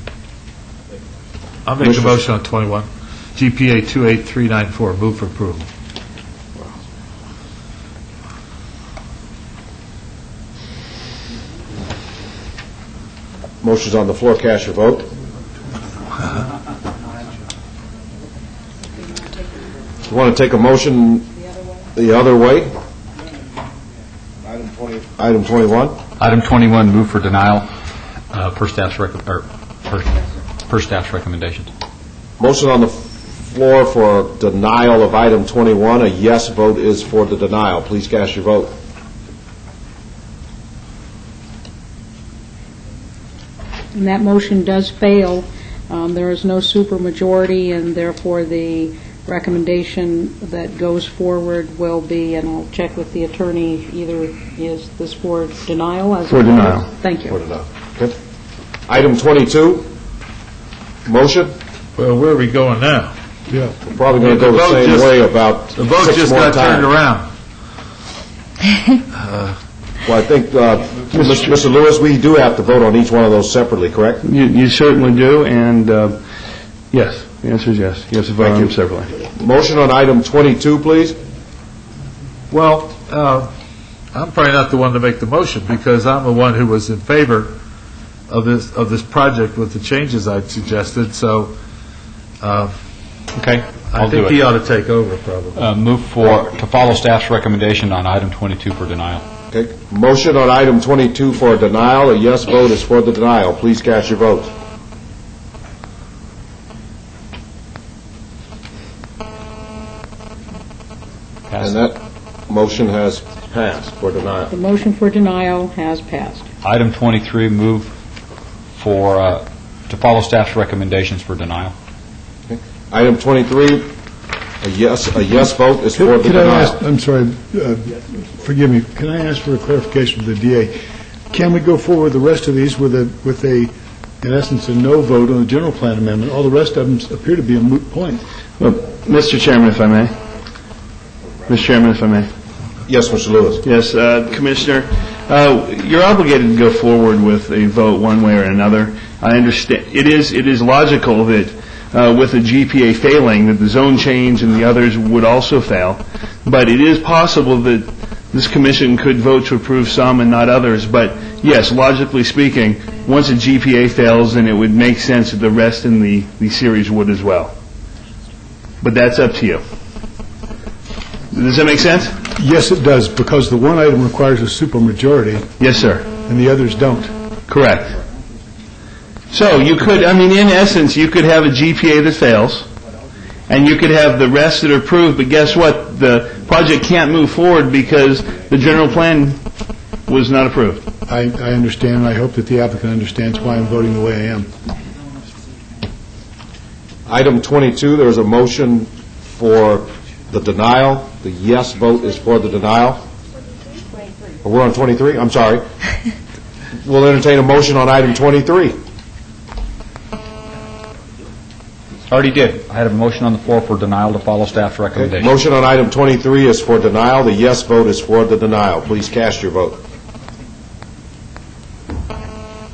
I'll make a Mr. motion on 21. GPA 28394, move for approval. Motion's on the floor, cast your vote. You want to take a motion the other way? Item 20. Item 21? Item 21, move for denial uh, per staff's, rec- or per per staff's recommendations. Motion on the floor for denial of item 21. A yes vote is for the denial. Please cast your vote. And that motion does fail. Um, There is no supermajority, and therefore the recommendation that goes forward will be, and I'll check with the attorney, either is this for denial as... For denial. Thank For you. denial. Okay. Item 22, motion. Well, where are we going now? Yeah. We're Probably going to go the The vote same just- way about The vote six just more got turned times. around. Well, I think, uh, Mr. Lewis, we do have to vote on each one of those separately, correct? You you certainly do, and uh, yes, the answer is yes. Yes, vote on them separately. Motion on item 22, please. Well, uh, I'm probably not the one to make the motion, because I'm the one who was in favor of this, of this project with the changes I suggested, so uh, Okay? I I'll do think he it. ought to take over, probably. Uh, Move for, to follow staff's recommendation on item 22 for denial. Okay. Motion on item 22 for denial. A yes vote is for the denial. Please cast your vote. Pass. And that motion has passed for denial. The motion for denial has passed. Item 23, move for, uh, to follow staff's recommendations for denial. Item 23, a yes, a yes vote is for the Could I ask, denial. I'm sorry, uh, forgive me, can I ask for a clarification from the DA? Can we go forward with the rest of these with a, with a, in essence, a no vote on the general plan amendment? All the rest of them appear to be a moot point. Well, Mr. Chairman, if I may. Mr. Chairman, if I may. Yes, Mr. Lewis. Yes, uh, Commissioner, uh, you're obligated to go forward with a vote one way or another. I understand, it is, it is logical that uh, with the GPA failing, that the zone change and the others would also fail, but it is possible that this commission could vote to approve some and not others, but yes, logically speaking, once a GPA fails, then it would make sense that the rest in the, the series would as well. But that's up to you. Does that make sense? Yes, it does, because the one item requires a supermajority Yes, sir. and the others don't. Correct. So you could, I mean, in essence, you could have a GPA that fails, and you could have the rest that are approved, but guess what? The project can't move forward because the general plan was not approved. I, I understand, and I hope that the applicant understands why I'm voting the way I am. Item 22, there is a motion for the denial. The yes vote is for the denial. Oh, We're on 23? I'm sorry. We'll entertain a motion on item 23. Already did. I had a motion on the floor for denial to follow staff's Okay. recommendation. Motion on item 23 is for denial. The yes vote is for the denial. Please cast your vote.